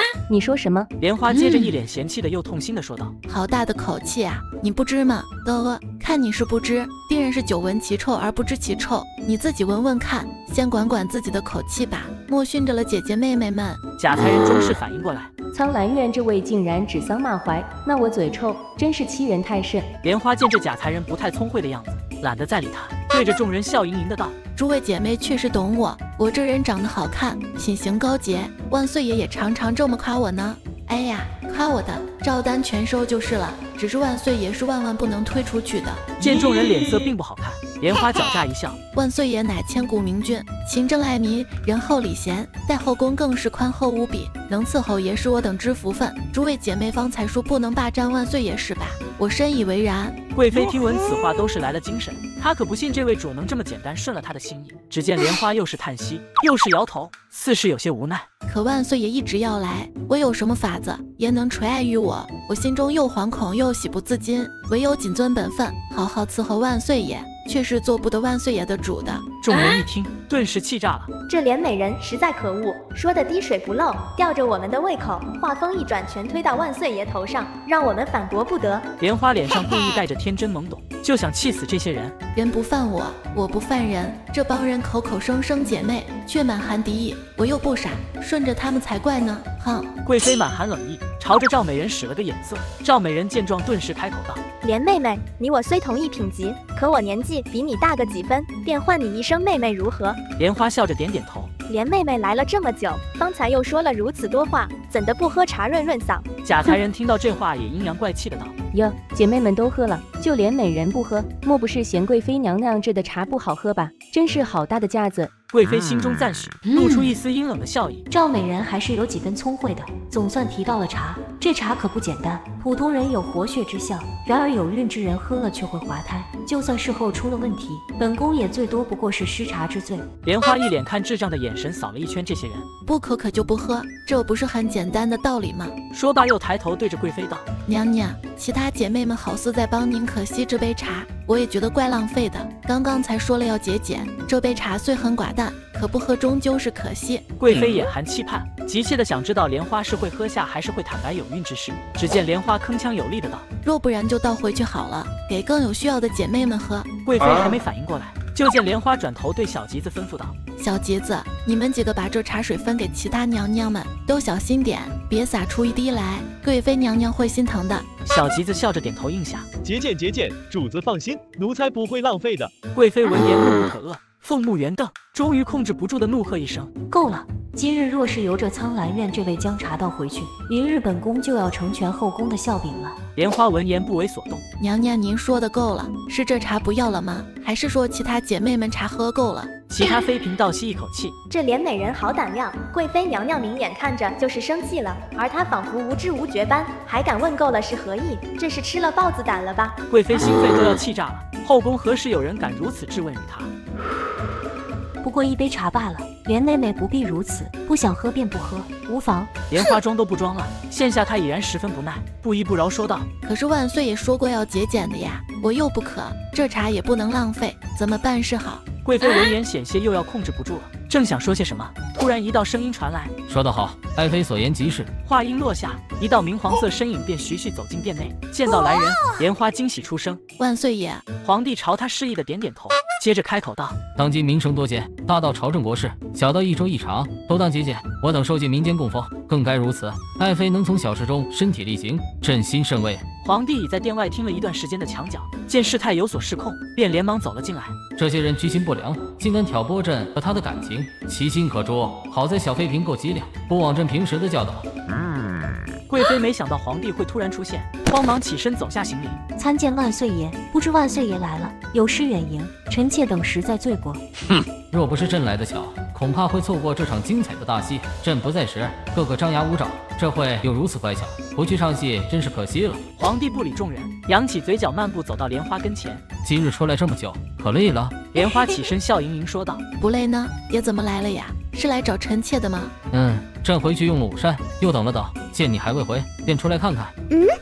你说什么？莲花接着一脸嫌弃的又痛心的说道：“好大的口气啊！你不知吗？呃看你是不知，定然是久闻其臭而不知其臭，你自己闻闻看，先管管自己的口气吧，莫熏着了姐姐妹妹们。”贾才人终是反应过来。苍兰院这位竟然指桑骂槐，那我嘴臭，真是欺人太甚。莲花见这假才人不太聪慧的样子，懒得再理他，对着众人笑盈盈的道：“诸位姐妹确实懂我，我这人长得好看，品行高洁，万岁爷也常常这么夸我呢。哎呀，夸我的照单全收就是了。只是万岁爷是万万不能推出去的。”见众人脸色并不好看。莲花狡诈一笑，万岁爷乃千古明君，勤政爱民，仁厚礼贤，待后宫更是宽厚无比，能伺候爷是我等之福分。诸位姐妹方才说不能霸占万岁爷是吧？我深以为然。贵妃听闻此话，都是来了精神。她可不信这位主能这么简单顺了她的心意。只见莲花又是叹息，又是摇头，似是有些无奈。可万岁爷一直要来，我有什么法子爷能垂爱于我？我心中又惶恐又喜不自禁，唯有谨遵本分，好好伺候万岁爷。却是做不得万岁爷的主的。众人一听，顿时气炸了。这连美人实在可恶，说的滴水不漏，吊着我们的胃口。话锋一转，全推到万岁爷头上，让我们反驳不得。莲花脸上故意带着天真懵懂，就想气死这些人。人不犯我，我不犯人。这帮人口口声声姐妹，却满含敌意。我又不傻，顺着他们才怪呢。哼！贵妃满含冷意，朝着赵美人使了个眼色。赵美人见状，顿时开口道。莲妹妹，你我虽同一品级，可我年纪比你大个几分，便唤你一声妹妹如何？莲花笑着点点头。莲妹妹来了这么久，方才又说了如此多话，怎的不喝茶润润嗓？贾才人听到这话，也阴阳怪气的道：哟，姐妹们都喝了，就连美人不喝，莫不是嫌贵妃娘娘制的茶不好喝吧？真是好大的架子！贵妃心中赞许，露出一丝阴冷的笑意。赵美人还是有几分聪慧的，总算提到了茶。这茶可不简单，普通人有活血之效，然而有孕之人喝了却会滑胎。就算事后出了问题，本宫也最多不过是失茶之罪。莲花一脸看智障的眼神扫了一圈这些人，不可可就不喝，这不是很简单的道理吗？说罢又抬头对着贵妃道：“娘娘，其他姐妹们好似在帮您，可惜这杯茶。”我也觉得怪浪费的，刚刚才说了要节俭，这杯茶虽很寡淡，可不喝终究是可惜。贵妃眼含期盼，急切的想知道莲花是会喝下，还是会坦白有孕之事。只见莲花铿锵有力的道：“若不然就倒回去好了，给更有需要的姐妹们喝。”贵妃还没反应过来，就见莲花转头对小吉子吩咐道：“小吉子，你们几个把这茶水分给其他娘娘们，都小心点，别洒出一滴来，贵妃娘娘会心疼的。”小吉子笑着点头应下，节俭节俭，主子放心，奴才不会浪费的。贵妃闻言怒不可遏，凤目圆瞪，终于控制不住的怒喝一声：“够了！今日若是由这苍兰院这位将茶倒回去，明日本宫就要成全后宫的笑柄了。”莲花闻言不为所动，娘娘您说的够了，是这茶不要了吗？还是说其他姐妹们茶喝够了？其他妃嫔倒吸一口气，这莲美人好胆量，贵妃娘娘明眼看着就是生气了，而她仿佛无知无觉般，还敢问够了是何意？这是吃了豹子胆了吧？贵妃心肺都要气炸了，后宫何时有人敢如此质问于她？不过一杯茶罢了，莲妹妹不必如此，不想喝便不喝，无妨。莲花装都不装了，现下她已然十分不耐，不依不饶说道：“可是万岁爷说过要节俭的呀，我又不渴，这茶也不能浪费，怎么办是好？”贵妃闻言险些又要控制不住了，正想说些什么，突然一道声音传来：“说得好，爱妃所言极是。”话音落下，一道明黄色身影便徐徐走进殿内，见到来人，莲花惊喜出声：“万岁爷！”皇帝朝他示意的点点头。接着开口道：“当今名声多艰，大到朝政国事，小到一粥一茶，都当节俭。我等受尽民间供奉，更该如此。爱妃能从小事中身体力行，朕心甚慰。”皇帝已在殿外听了一段时间的墙角，见事态有所失控，便连忙走了进来。这些人居心不良，竟敢挑拨朕和他的感情，其心可诛。好在小妃嫔够机灵，不枉朕平时的教导。贵妃没想到皇帝会突然出现，慌忙起身走下行礼，参见万岁爷。不知万岁爷来了，有失远迎，臣妾等实在罪过。哼，若不是朕来得巧，恐怕会错过这场精彩的大戏。朕不在时，个个张牙舞爪，这会又如此乖巧，不去唱戏真是可惜了。皇帝不理众人，扬起嘴角，漫步走到莲花跟前。今日出来这么久，可累了？莲花起身笑盈盈说道：“不累呢，爷怎么来了呀？是来找臣妾的吗？”嗯，朕回去用了午膳，又等了等，见你还未回，便出来看看。嗯，